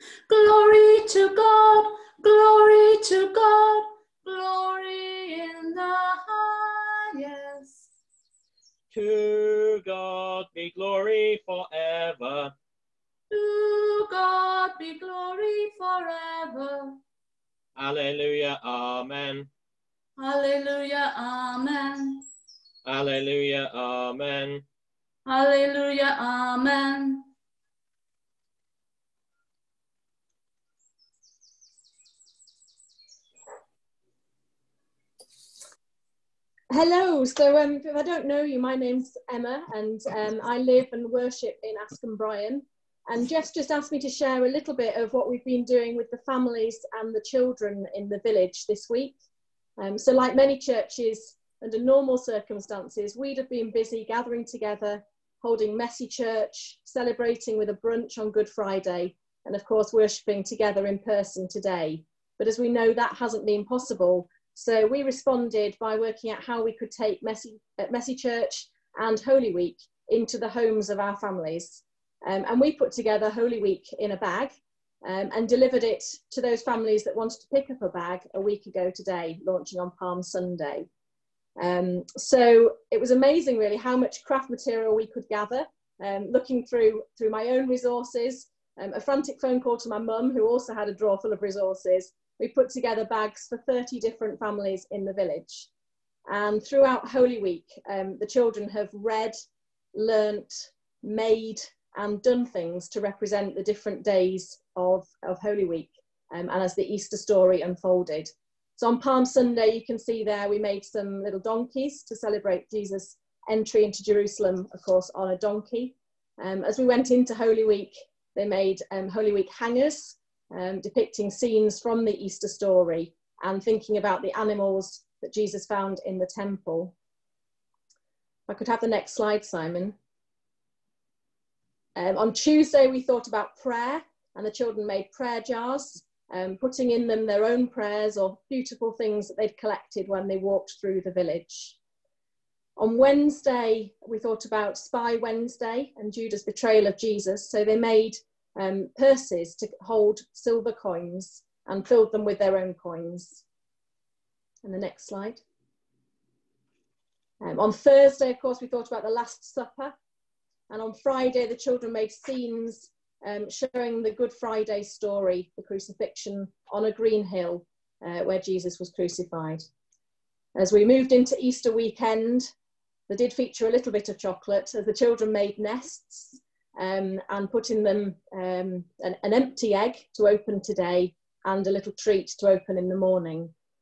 Glory to God, glory to God, glory in the highest. To God be glory forever. To God be glory forever. Alleluia, Amen. Hallelujah, Amen. Alleluia, Amen. Hallelujah, Amen. Hello. So, um, if I don't know you, my name's Emma, and um, I live and worship in Askham Bryan. And Jess just asked me to share a little bit of what we've been doing with the families and the children in the village this week. Um, so, like many churches, under normal circumstances, we'd have been busy gathering together, holding messy church, celebrating with a brunch on Good Friday, and of course, worshipping together in person today. But as we know, that hasn't been possible. So we responded by working out how we could take Messy, Messy Church and Holy Week into the homes of our families. Um, and we put together Holy Week in a bag um, and delivered it to those families that wanted to pick up a bag a week ago today, launching on Palm Sunday. Um, so it was amazing, really, how much craft material we could gather. Um, looking through through my own resources, um, a frantic phone call to my mum, who also had a drawer full of resources. We put together bags for 30 different families in the village. And throughout Holy Week, um, the children have read, learnt, made, and done things to represent the different days of, of Holy Week um, and as the Easter story unfolded. So on Palm Sunday, you can see there we made some little donkeys to celebrate Jesus' entry into Jerusalem, of course, on a donkey. Um, as we went into Holy Week, they made um, Holy Week hangers um, depicting scenes from the Easter story and thinking about the animals that Jesus found in the temple. If I could have the next slide, Simon. Um, on Tuesday, we thought about prayer, and the children made prayer jars um, putting in them their own prayers or beautiful things that they'd collected when they walked through the village. On Wednesday, we thought about Spy Wednesday and Judas' betrayal of Jesus. So they made um, purses to hold silver coins and filled them with their own coins. And the next slide. Um, on Thursday, of course, we thought about the Last Supper. And on Friday, the children made scenes um, showing the Good Friday story, the crucifixion on a green hill uh, where Jesus was crucified. As we moved into Easter weekend, there did feature a little bit of chocolate as the children made nests um, and put in them um, an, an, empty egg to open today and a little treat to open in the morning.